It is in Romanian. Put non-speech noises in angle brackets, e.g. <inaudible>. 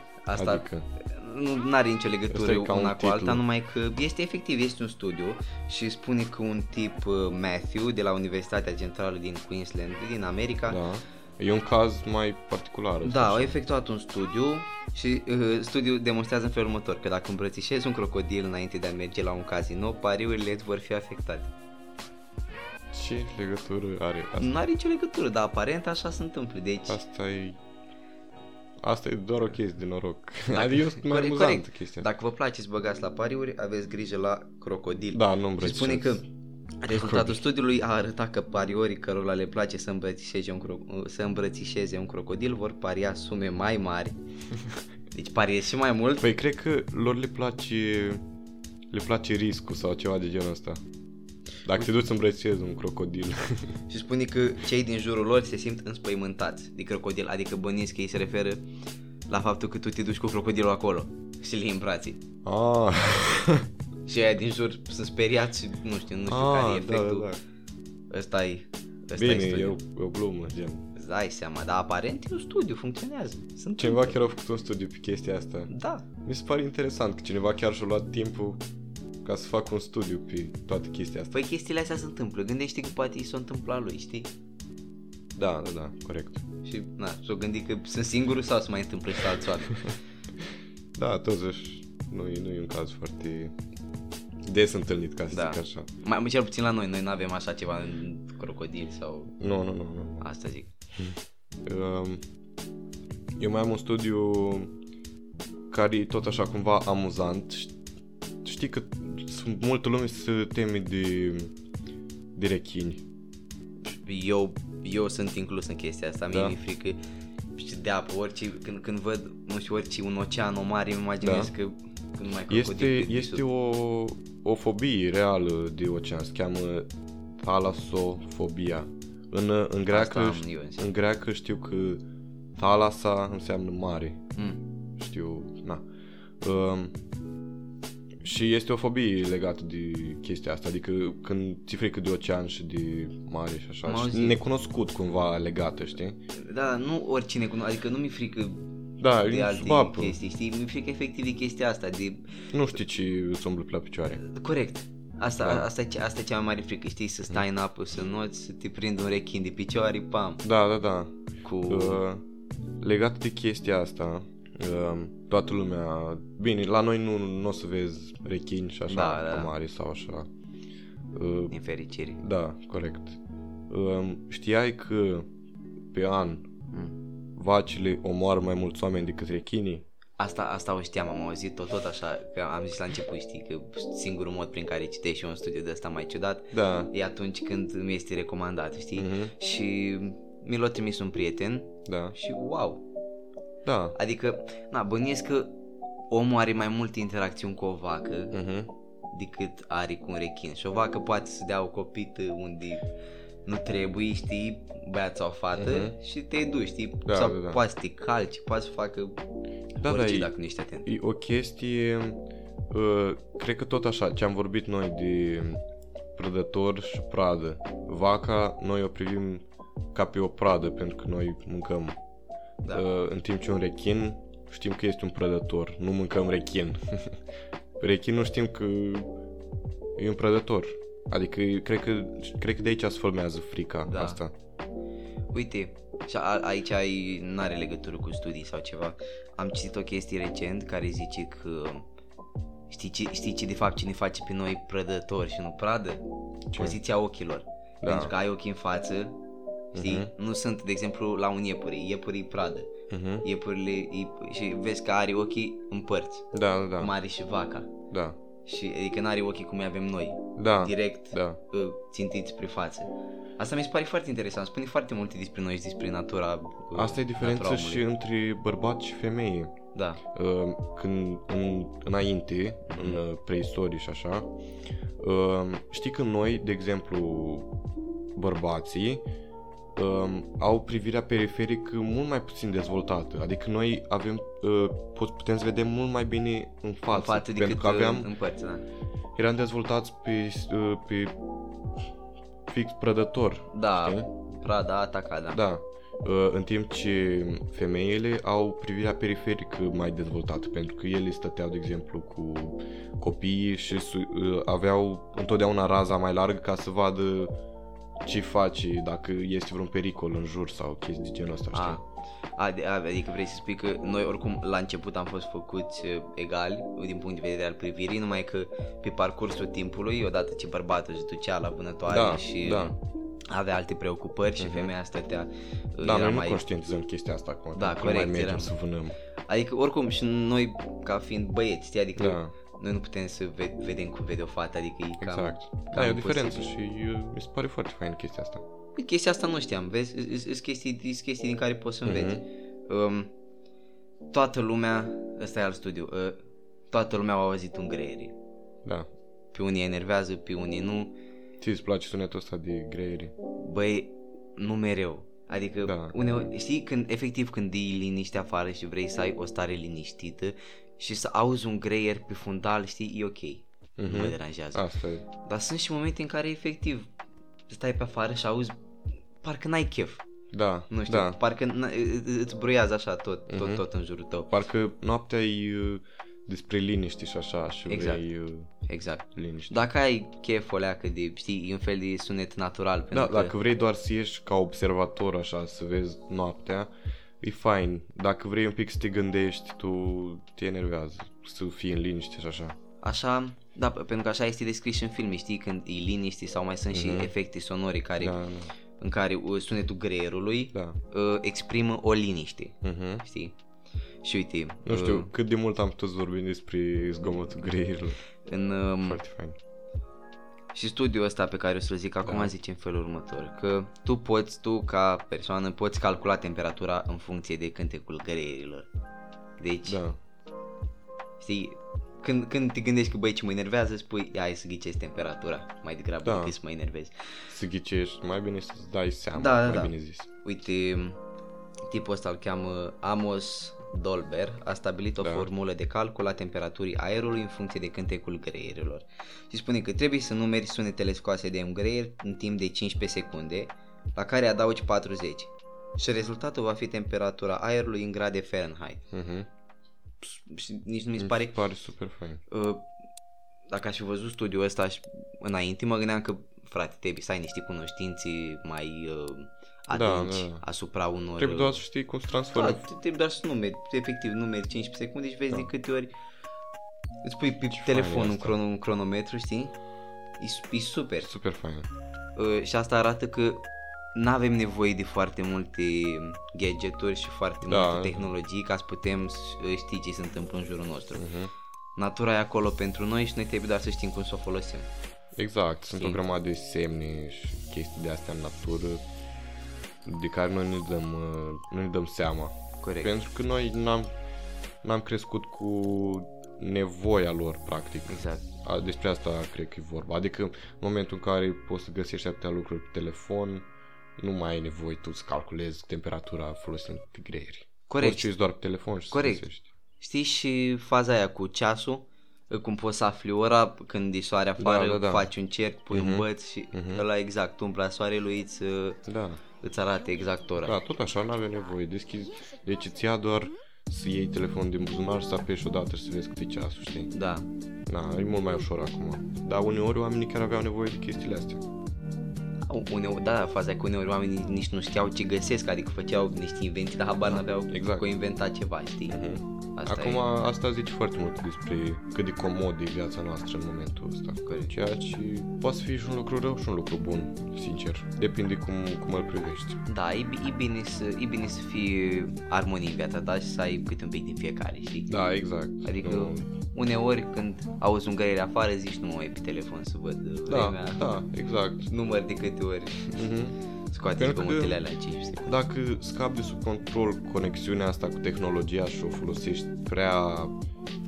Asta Adică? nu are nicio legătură Asta e ca un una cu alta, titlu. numai că este efectiv, este un studiu și spune că un tip uh, Matthew de la Universitatea Centrală din Queensland, din America, Da. E un caz mai particular. da, ăsta. au efectuat un studiu și uh, studiul demonstrează în felul următor că dacă îmbrățișezi un crocodil înainte de a merge la un casino, pariurile îți vor fi afectate. Ce legătură are asta? Nu are nicio legătură, dar aparent așa se întâmplă, deci... Asta e... Asta e doar o chestie de noroc. Dacă- <laughs> adică e mai Corect, amuzantă corect. chestia. Dacă vă place să băgați la pariuri, aveți grijă la crocodil. Da, nu Și spune îmbrățișez. că rezultatul studiului a arătat că pariorii cărora le place să îmbrățișeze un, cro- să îmbrățișeze un crocodil vor paria sume mai <laughs> mari. Deci pariezi și mai mult. Păi cred că lor le place le place riscul sau ceva de genul ăsta. Dacă te duci să îmbrățișezi un <laughs> crocodil. Și spune că cei din jurul lor se simt înspăimântați de crocodil, adică bănuiesc că ei se referă la faptul că tu te duci cu crocodilul acolo și le îmbrații. ah, Și aia din jur sunt speriați și nu știu, nu știu <laughs> care e ah da, da, efectul. da. Ăsta e, ăsta e Bine, studiul. e o, e o glumă, gen. Îți dai seama, dar aparent e un studiu, funcționează. Sunt Cineva chiar a făcut un studiu pe chestia asta. Da, Mi se pare interesant că cineva chiar și-a luat timpul ca să facă un studiu pe toată chestia asta. Păi chestiile astea se întâmplă, gândește că poate i s-a întâmplat lui, știi? Da, da, da, corect. Și na, s-o gândit că sunt singurul sau se mai întâmplă și la alți <laughs> oameni. Da, totuși, nu, e- nu e un caz foarte des întâlnit, ca să Da. zic așa. Mai mult cel puțin la noi, noi nu avem așa ceva în crocodil sau Nu, nu, nu, nu. asta zic. Um, Eu mai am un studiu care e tot așa cumva amuzant. Ș- Știi că sunt multă lume se teme de, de rechini. Eu eu sunt inclus în chestia asta, mie Da. mi-e frică și de apă, orice, când, când văd, nu știu, orice un ocean, o mare, îmi imaginez Da. că că nu mai Este, crocodil, că este sub- o, o fobie reală de ocean, se cheamă talasofobia. În, în, Asta greacă, am eu în în greacă știu că talasa înseamnă mare, Mm. știu, na. Um, și este o fobie legată de chestia asta, adică când ți frică de ocean și de mare și Am așa, și auzit. necunoscut cumva legată, știi? Da, nu oricine, cuno- adică nu mi-e frică Da, de e alte sub apă, chestii, știi? Mi-e frică efectiv de chestia asta, de... nu știi ce îți umblă pe la picioare. Corect. Asta, Da. asta, e ce- asta e cea mai mare frică, știi? Să stai în apă, să noți, să te prind un rechin de picioare, pam, Da, da, da. cu... Uh, legat de chestia asta, uh, toată lumea, bine, la noi nu, nu o să vezi rechini și așa, Da, da. pe mare sau așa. Uh, Din fericire. da, corect. Uh, știai că pe an Mm. vacile omoară mai mulți oameni decât rechinii? Asta, asta o știam, am auzit tot, tot așa, că am zis la început, știi, că singurul mod prin care citești și eu un studiu de ăsta mai ciudat Da. e atunci când mi este recomandat, știi? Mhm, Și mi l-a trimis un prieten da, și wow, da. Adică, na, bănuiesc că omul are mai multe interacțiuni cu o vacă Mhm. decât are cu un rechin. Și o vacă poate să dea o copită unde nu trebuie, știi, băiat sau fată Mhm. și te duci, știi? Da, sau da, da. poate să te calci, poate să facă Da, da, orice e, dacă nu ești atent. e o chestie, uh, cred că tot așa, ce am vorbit noi de prădător și pradă. Vaca, noi o privim ca pe o pradă, pentru că noi mâncăm. Da. Uh, în timp ce un rechin, știm că este un prădător, nu mâncăm rechin. <laughs> Rechinul știm că e un prădător. Adică, cred că, cred că de aici se formează frica Da. asta. Uite, și a, aici ai, n-are legătură cu studii sau ceva. Am citit o chestie recent care zice că știi ce, știi ce de fapt cine face pe noi prădători și nu pradă? Ce? Poziția ochilor. Da. Pentru că ai ochii în față, știi? Mhm. Nu sunt, de exemplu, la un iepure. Iepurii pradă. Uh-huh. Iepurile, iep- și vezi că are ochii în părți, Da, da, da. cum are și vaca. Da. Și, adică n-are ochii cum îi avem noi, Da. direct Da. uh, țintiți spre față. Asta mi se pare foarte interesant, spune foarte multe despre noi și despre natura uh, Asta e diferența natura și omului. între bărbați și femeie. Da, Uh, Când în, înainte, Mhm. în uh, preistorie și așa, uh, știi că noi, de exemplu, bărbații uh, au privirea periferică mult mai puțin dezvoltată. Adică noi avem uh, pot- putem să vedem mult mai bine în față, în față pentru decât că aveam în părți, da. eram dezvoltați pe uh, pe fix prădător. Da, știi? prada ataca, da. Da. Uh, În timp ce femeile au privirea periferică mai dezvoltată, pentru că ele stăteau, de exemplu, cu copiii și su- uh, aveau întotdeauna raza mai largă ca să vadă ce face, dacă este vreun pericol în jur sau chestii de genul ăsta, A, știi? Ah. a, de, a, adică vrei să spui că noi oricum la început am fost făcuți uh, egali din punct de vedere al privirii, numai că pe parcursul timpului, odată ce bărbatul își ducea la vânătoare Da, și da. Mhm. avea alte preocupări și femeia stătea uh, Da, era noi nu mai... conștientizăm chestia asta acum, Da, că nu mai corect, mergem eram. să vânăm. Adică oricum și noi ca fiind băieți, știi? adică Da. noi nu putem să ve- vedem cum vede o fată, adică e cam... Exact. Da, e o diferență și uh, mi se pare foarte fain chestia asta. Bă, Păi Chestia asta nu știam, vezi? Sunt chestii, îs chestii din care poți să înveți. Um, toată lumea, ăsta e al studiu, uh, toată lumea a auzit un greiere. Da. Pe unii enervează, pe unii nu. Ți îți place sunetul ăsta de greiere? Băi, nu mereu. Adică, Da. uneori, știi, când, efectiv când iei liniște afară și vrei să ai o stare liniștită și să auzi un greier pe fundal, știi, e ok. Nu mă deranjează. Asta e. Dar sunt și momente în care, efectiv, stai pe afară și auzi, parcă n-ai chef. Da, Nu știu, da. parcă n- î- î- îți bruiază așa tot, tot, Mhm. tot în jurul tău. Parcă noaptea e uh, despre liniște și așa și Exact. vrei uh, Exact. liniște. Dacă ai chef o leacă de, știi, e un fel de sunet natural. Da, pentru că- dacă vrei doar să ieși ca observator așa, să vezi noaptea, e fain. Dacă vrei un pic să te gândești, tu te enervează să fii în liniște și așa. Așa, da, p- pentru că așa este descris și în filme, știi, când e liniște sau mai sunt Mhm. și efecte sonore care, Da, da, în care uh, sunetul greierului da. uh, exprimă o liniște, Mhm. știi? Și uite, Nu știu, uh, cât de mult am putut să vorbim despre zgomotul greierului. în, um, Foarte fain. Și studiul ăsta pe care o să-l zic acum Da. zice în felul următor Că tu poți, tu ca persoană, poți calcula temperatura în funcție de cântecul greierilor Deci, Da. știi, când, când te gândești că băi ce mă enervează, spui hai să ghicesc temperatura Mai degrabă Da. decât să mă enervezi Să ghicești, mai bine să-ți dai seama, Da, da, mai da. bine zis. Uite, tipul ăsta îl cheamă Amos Dolber, a stabilit o Da. formulă de calcul a temperaturii aerului în funcție de cântecul greierilor și spune că trebuie să numeri sunetele scoase de un greier în timp de 15 secunde, la care adaugi 40 și rezultatul va fi temperatura aerului în grade Fahrenheit. Mhm. Și nici nu mi se Deci- pare... pare super fain. Uh, dacă aș fi văzut studiul ăsta aș, înainte, mă gândeam că, frate, trebuie să ai niște cunoștințe mai uh, adânci da, da. da. asupra unor... Trebuie uh, doar să știi cum se transformă. Da, trebuie doar să numeri, efectiv numeri 15 secunde și vezi Da. de câte ori îți pui pe fain telefon e un, asta. crono, un cronometru, știi? E, su- e super. Super fain. Uh, și asta arată că nu avem nevoie de foarte multe gadgeturi și foarte Da. multe tehnologii ca să putem s- uh, ști ce se întâmplă în jurul nostru. Mhm. Natura e acolo pentru noi și noi trebuie doar să știm cum să o folosim. Exact, sunt o Știi? grămadă de semne și chestii de astea în natură de care noi nu ne dăm, uh, nu ne dăm seama. Corect. Pentru că noi n-am, n-am crescut cu nevoia lor, practic. Exact. A, despre asta cred că e vorba. Adică în momentul în care poți să găsești atâtea lucruri pe telefon, nu mai ai nevoie tu să calculezi temperatura folosind greieri. Corect. Poți să doar pe telefon și Corect. să găsești. Știi și faza aia cu ceasul? Cum poți să afli ora când e soare afară, da, da, da. faci un cerc, pui uh-huh. un băț și uh-huh. ăla exact, umbra soarelui îți, uh, Da. îți arată exact ora. Da, tot așa, n-avea nevoie. Deschizi, deci îți ia doar să iei telefon din buzunar și să apeși odată și să vezi cât e ceasul, știi? Da. Na, e mult mai ușor acum. Dar uneori oamenii chiar aveau nevoie de chestiile astea. Uneori, da, faza e că uneori oamenii nici nu știau ce găsesc, adică făceau niște invenții, dar habar n-aveau exact. Mhm. că au inventat ceva, știi? Asta acum e. asta zice foarte mult despre cât de comod e viața noastră în momentul ăsta. Corect. Ceea ce poate să fie și un lucru rău și un lucru bun, sincer. Depinde cum, cum îl privești. Da, e, bi- e, bine să, e bine să fii armonie în viața ta și să ai câte un pic din fiecare, știi? Da, exact. Adică Nu- uneori când auzi un găiere afară zici nu mă mai pe telefon să văd uh, Da, vremea. da, exact. număr de câte ori <laughs> Mhm. scoateți Pentru că- pământele alea în 15 secunde. Dacă scapi de sub control conexiunea asta cu tehnologia și o folosești prea...